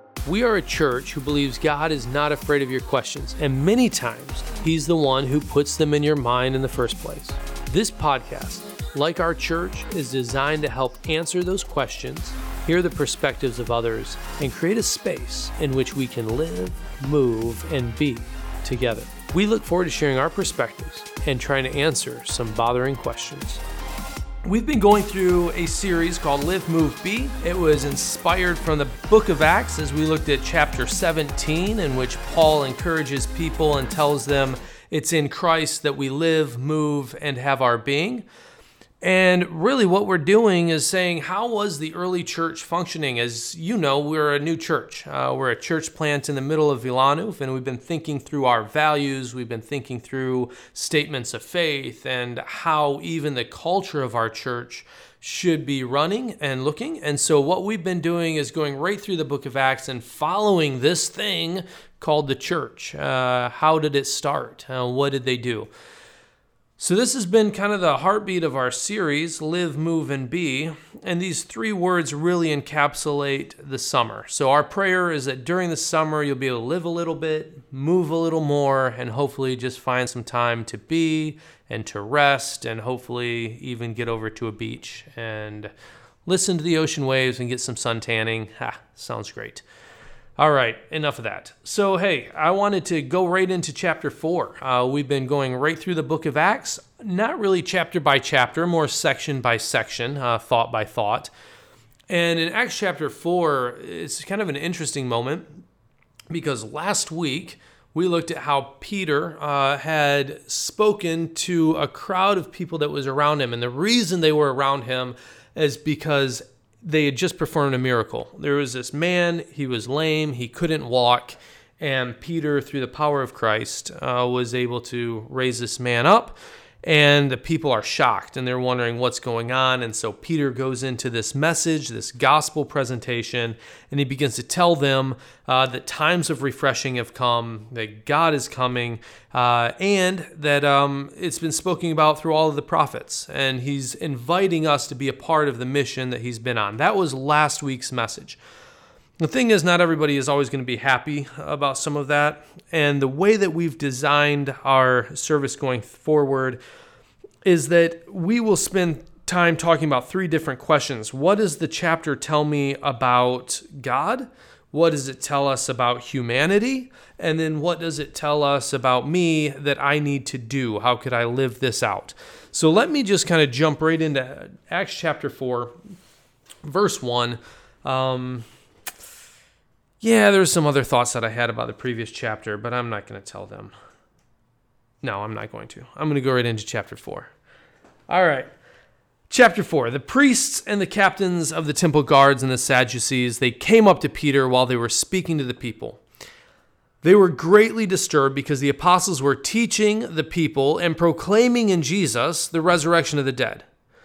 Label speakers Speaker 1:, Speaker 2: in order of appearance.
Speaker 1: We are a church who believes God is not afraid of your questions, and many times He's the one who puts them in your mind in the first place. This podcast, like our church, is designed to help answer those questions, hear the perspectives of others, and create a space in which we can live, move, and be together. We look forward to sharing our perspectives and trying to answer some bothering questions. We've been going through a series called Live, Move, Be. It was inspired from the book of Acts as we looked at chapter 17, in which Paul encourages people and tells them it's in Christ that we live, move, and have our being. And really, what we're doing is saying, how was the early church functioning? As you know, we're a new church. Uh, we're a church plant in the middle of Wilanów, and we've been thinking through our values. We've been thinking through statements of faith and how even the culture of our church should be running and looking. And so, what we've been doing is going right through the book of Acts and following this thing called the church. Uh, how did it start? Uh, what did they do? So, this has been kind of the heartbeat of our series, Live, Move, and Be. And these three words really encapsulate the summer. So, our prayer is that during the summer, you'll be able to live a little bit, move a little more, and hopefully just find some time to be and to rest, and hopefully even get over to a beach and listen to the ocean waves and get some sun tanning. Ha, sounds great. All right, enough of that. So, hey, I wanted to go right into chapter four. Uh, we've been going right through the book of Acts, not really chapter by chapter, more section by section, uh, thought by thought. And in Acts chapter four, it's kind of an interesting moment because last week we looked at how Peter uh, had spoken to a crowd of people that was around him. And the reason they were around him is because they had just performed a miracle. There was this man, he was lame, he couldn't walk, and Peter, through the power of Christ, uh, was able to raise this man up and the people are shocked and they're wondering what's going on. And so Peter goes into this message, this gospel presentation, and he begins to tell them uh, that times of refreshing have come, that God is coming, uh, and that um, it's been spoken about through all of the prophets. And he's inviting us to be a part of the mission that he's been on. That was last week's message. The thing is, not everybody is always going to be happy about some of that. And the way that we've designed our service going forward is that we will spend time talking about three different questions. What does the chapter tell me about God? What does it tell us about humanity? And then what does it tell us about me that I need to do? How could I live this out? So let me just kind of jump right into Acts chapter 4, verse 1. Um, yeah, there's some other thoughts that I had about the previous chapter, but I'm not going to tell them. No, I'm not going to. I'm going to go right into chapter 4. All right. Chapter 4 The priests and the captains of the temple guards and the Sadducees, they came up to Peter while they were speaking to the people. They were greatly disturbed because the apostles were teaching the people and proclaiming in Jesus the resurrection of the dead.